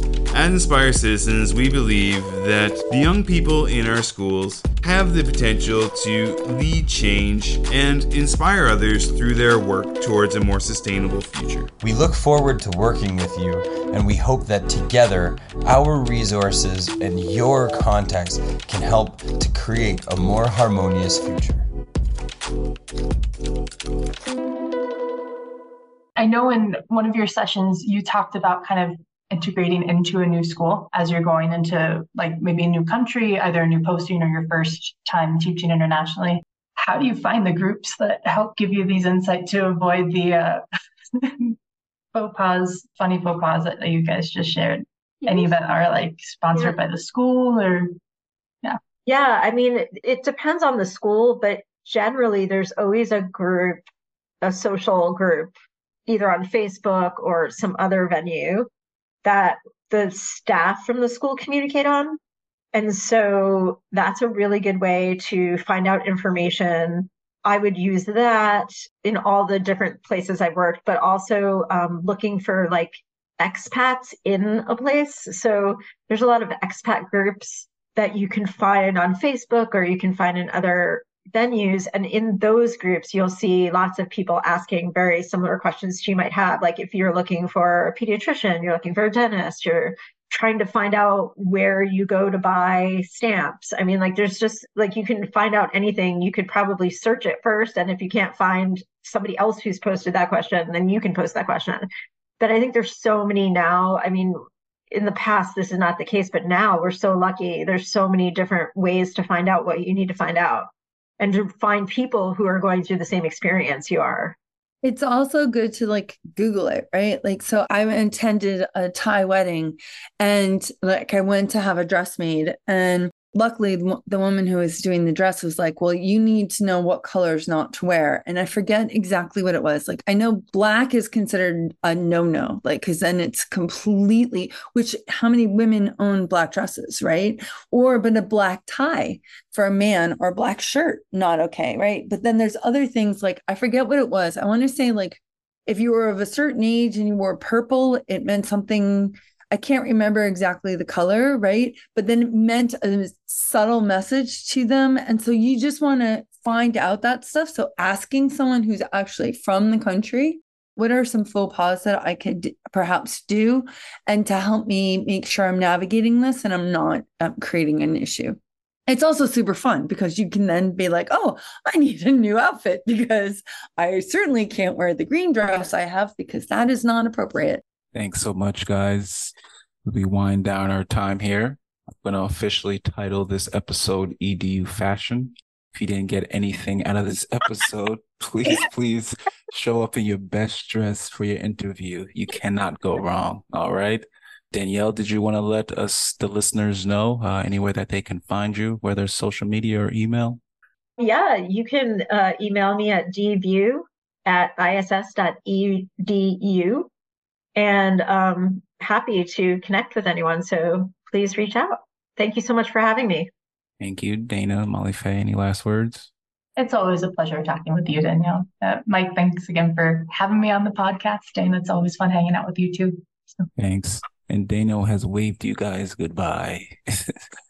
At Inspire Citizens, we believe that the young people in our schools have the potential to lead change and inspire others through their work towards a more sustainable future. We look forward to working with you, and we hope that together, our resources and your contacts can help to create a more harmonious future. I know in one of your sessions you talked about kind of integrating into a new school as you're going into like maybe a new country, either a new posting or your first time teaching internationally. How do you find the groups that help give you these insights to avoid the uh, faux pas, funny faux pas that you guys just shared? Any that are like sponsored yeah. by the school or yeah? Yeah, I mean, it depends on the school, but generally there's always a group, a social group, either on Facebook or some other venue that the staff from the school communicate on. And so that's a really good way to find out information. I would use that in all the different places I've worked, but also um, looking for like expats in a place. So there's a lot of expat groups that you can find on Facebook or you can find in other venues and in those groups you'll see lots of people asking very similar questions you might have. Like if you're looking for a pediatrician you're looking for a dentist you're trying to find out where you go to buy stamps. I mean like there's just like you can find out anything. You could probably search it first and if you can't find somebody else who's posted that question then you can post that question. But i think there's so many now. I mean in the past this is not the case but now we're so lucky. There's so many different ways to find out what you need to find out and to find people who are going through the same experience you are. It's also good to like Google it, right? Like, so I attended a Thai wedding and like I went to have a dress made and luckily the woman who was doing the dress was like well you need to know what colors not to wear. And i forget exactly what it was. Like i know black is considered a no-no like because then it's completely which how many women own black dresses right? Or but a black tie for a man or a black shirt not okay right? But then there's other things like i forget what it was. I want to say like if you were of a certain age and you wore purple it meant something I can't remember exactly the color, right? But then it meant a subtle message to them. And so you just want to find out that stuff. So asking someone who's actually from the country, what are some faux pas that I could perhaps do and to help me make sure I'm navigating this and I'm not um, creating an issue? It's also super fun because you can then be like, oh, I need a new outfit because I certainly can't wear the green dress I have because that is not appropriate. Thanks so much, guys. We wind down our time here. I'm going to officially title this episode EDU Fashion. If you didn't get anything out of this episode, please, please show up in your best dress for your interview. You cannot go wrong. All right. Danielle, did you want to let us, the listeners, know uh, anywhere that they can find you, whether social media or email? Yeah, you can uh, email me at dview at iss.edu and um, happy to connect with anyone. So please reach out. Thank you so much for having me. Thank you, Dana, Molly Faye. Any last words? It's always a pleasure talking with you, Danielle. Uh, Mike, thanks again for having me on the podcast. Dana, it's always fun hanging out with you too. So. Thanks. And Dana has waved you guys goodbye.